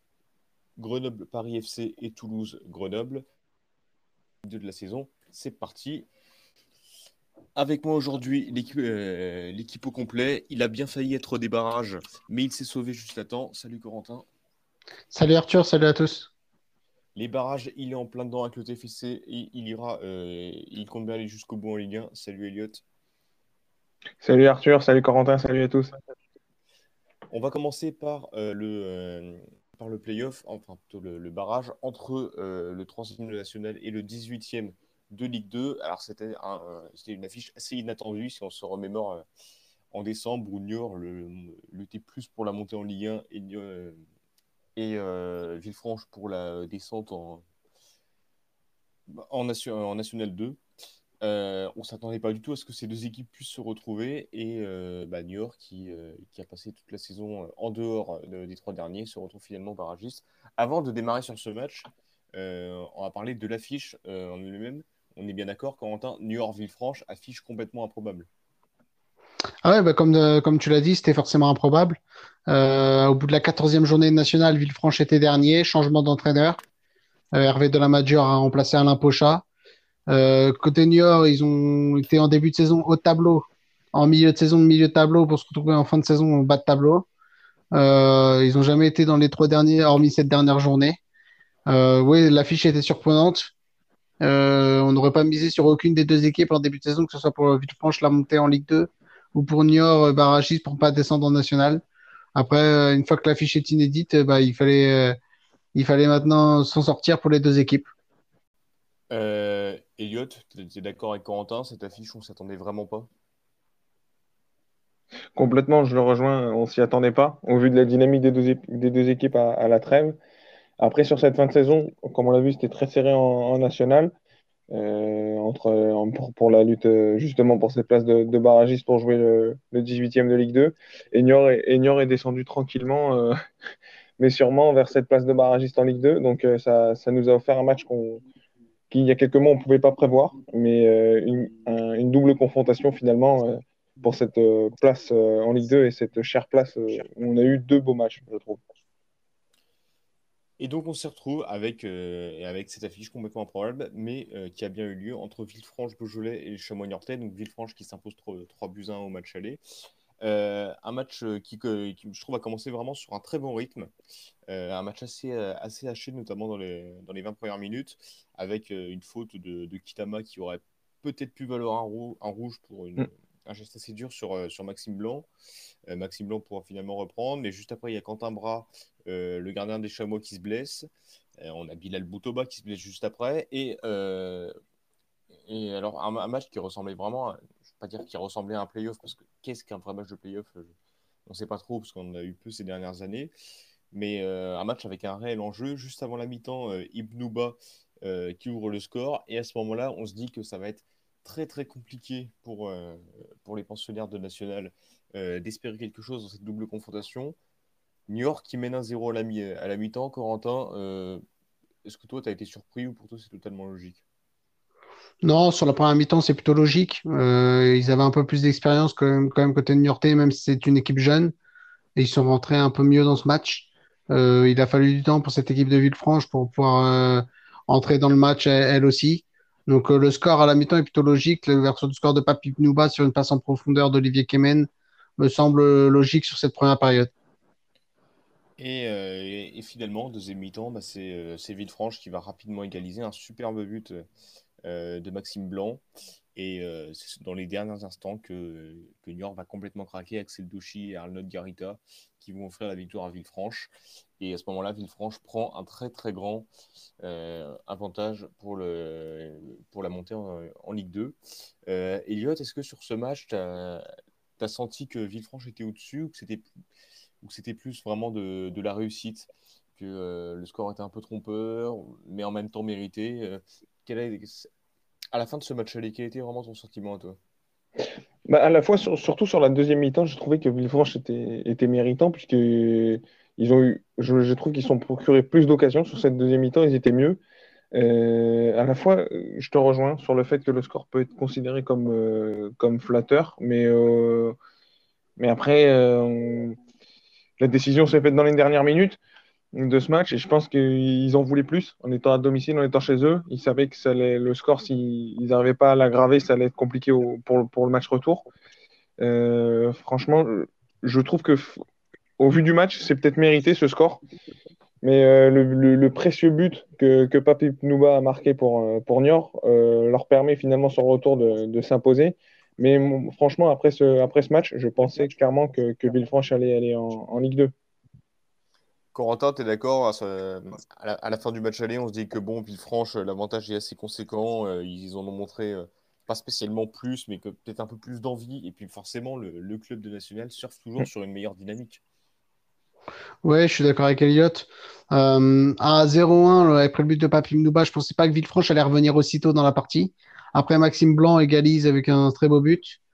Grenoble-Paris FC et Toulouse-Grenoble. de la saison, c'est parti. Avec moi aujourd'hui, euh, l'équipe au complet. Il a bien failli être des barrages, mais il s'est sauvé juste à temps. Salut Corentin. Salut Arthur, salut à tous. Les barrages, il est en plein dedans avec le TFC. Et il ira, euh, il compte bien aller jusqu'au bout en Ligue 1. Salut Elliot. Salut Arthur, salut Corentin, salut à tous. On va commencer par euh, le, par le playoff, enfin plutôt le, barrage entre le 3e national et le 18e de Ligue 2. Alors, c'était une affiche assez inattendue si on se remémore euh, en décembre où Niort luttait plus pour la montée en Ligue 1 et, euh, euh, Villefranche pour la descente en, en, National 2. on ne s'attendait pas du tout à ce que ces deux équipes puissent se retrouver et bah, Niort qui, qui, a passé toute la saison en dehors des trois derniers se retrouve finalement barragiste. Avant de démarrer sur ce match, on va parler de l'affiche en elle-même on est bien d'accord, Corentin, New York-Villefranche affiche complètement improbable. Ah ouais, bah comme, euh, comme tu l'as dit, c'était forcément improbable. Euh, au bout de la 14e journée nationale, Villefranche était dernier, changement d'entraîneur. Euh, Hervé Major a remplacé Alain Pochat. côté New York, ils ont été en début de saison au tableau, en milieu de saison, milieu de tableau, pour se retrouver en fin de saison au bas de tableau. ils n'ont jamais été dans les trois derniers, hormis cette dernière journée. oui, l'affiche était surprenante. Euh, on n'aurait pas misé sur aucune des deux équipes en début de saison, que ce soit pour Villefranche la montée en Ligue 2 ou pour Niort euh, Barragis pour pas descendre en national. Après, euh, une fois que l'affiche est inédite, bah, il fallait, il fallait maintenant s'en sortir pour les deux équipes. Euh, Elliot, tu es d'accord avec Corentin Cette affiche, on s'attendait vraiment pas? Complètement, je le rejoins. On s'y attendait pas au vu de la dynamique des deux, des deux équipes à, la trêve. Après, sur cette fin de saison, comme on l'a vu, c'était très serré en, national. Euh, pour, la lutte euh, justement pour cette place de, barragiste pour jouer le, 18e de Ligue 2. Et Niort est, descendu tranquillement, euh, mais sûrement vers cette place de barragiste en Ligue 2. Donc ça, nous a offert un match qu'on, qui, il y a quelques mois, on ne pouvait pas prévoir, mais une, une, double confrontation finalement pour cette place en Ligue 2 et cette chère place. on a eu deux beaux matchs, je trouve. Et donc on se retrouve avec, euh, avec cette affiche complètement improbable, mais euh, qui a bien eu lieu entre Villefranche-Beaujolais et Chamois-Niortais. Donc Villefranche qui s'impose 3, buts 1 au match aller. Euh, un match qui, je trouve, a commencé vraiment sur un très bon rythme. un match assez, assez haché, notamment dans les, dans les 20 premières minutes, avec une faute de, Kitama qui aurait peut-être pu valoir un, un rouge pour une, mm. un geste assez dur sur, sur Maxime Blanc. Maxime Blanc pourra finalement reprendre, mais juste après, il y a Quentin Bras le gardien des Chamois qui se blesse. Euh, on a Bilal Boutoba qui se blesse juste après. Et, euh, alors, un, match qui ressemblait vraiment, je ne vais pas dire qu'il ressemblait à un playoff, parce que qu'est-ce qu'un vrai match de playoff On ne sait pas trop, parce qu'on a eu peu ces dernières années. Mais un match avec un réel enjeu. Juste avant la mi-temps, Ibnouba qui ouvre le score. Et à ce moment-là, on se dit que ça va être très très compliqué pour, pour les pensionnaires de National d'espérer quelque chose dans cette double confrontation. New York qui mène un 0 à la mi-temps. Corentin, euh, est-ce que toi, tu as été surpris ou pour toi, c'est totalement logique? Non, sur la première mi-temps, c'est plutôt logique. Euh, ils avaient un peu plus d'expérience quand même, côté New York, même si c'est une équipe jeune. Et ils sont rentrés un peu mieux dans ce match. Euh, il a fallu du temps pour cette équipe de Villefranche pour pouvoir entrer dans le match elle, aussi. Donc le score à la mi-temps est plutôt logique. L'ouverture du score de Papi Nouba sur une passe en profondeur d'Olivier Kemen me semble logique sur cette première période. Euh, et, finalement, deuxième mi-temps, bah, euh, c'est Villefranche qui va rapidement égaliser un superbe but euh, de Maxime Blanc. Et c'est dans les derniers instants que, que York va complètement craquer. Axel Douchy et Arnaud Garita qui vont offrir la victoire à Villefranche. Et à ce moment-là, Villefranche prend un très très grand avantage pour, le, pour la montée en, Ligue 2. Elliot, est-ce que sur ce match, tu as, senti que Villefranche était au-dessus ou que c'était ou c'était plus vraiment de, la réussite que le score était un peu trompeur, mais en même temps mérité. À la fin de ce match aller, quel était vraiment ton sentiment à toi? Bah, à la fois, surtout sur la deuxième mi-temps, je trouvais que Villefranche était, était méritant, puisque ils ont eu, je, trouve qu'ils sont procurés plus d'occasions sur cette deuxième mi-temps, ils étaient mieux. Euh, à la fois, je te rejoins sur le fait que le score peut être considéré comme, euh, flatteur, mais, euh, mais après, la décision s'est faite dans les dernières minutes de ce match et je pense qu'ils en voulaient plus en étant à domicile, en étant chez eux. Ils savaient que ça le score, s'ils n'arrivaient pas à l'aggraver, ça allait être compliqué pour, le match retour. Euh, franchement, je trouve que au vu du match, c'est peut-être mérité ce score. Mais euh, le, précieux but que, que Papi Pnouba a marqué pour, euh, pour Niort leur permet finalement son retour de, s'imposer. Mais franchement, après ce, après ce match, je pensais clairement que, que Villefranche allait aller en, en Ligue 2. Corentin, tu es d'accord à, la fin du match aller, on se dit que bon, Villefranche, l'avantage est assez conséquent. Euh, ils en ont montré euh, pas spécialement plus, mais peut-être un peu plus d'envie. Et puis forcément, le, club de National surfe toujours sur une meilleure dynamique. Ouais, je suis d'accord avec Elliot. Euh, à 0-1, après le but de Papi Mnouba, je pensais pas que Villefranche allait revenir aussitôt dans la partie. Après, Maxime Blanc égalise avec un très beau but.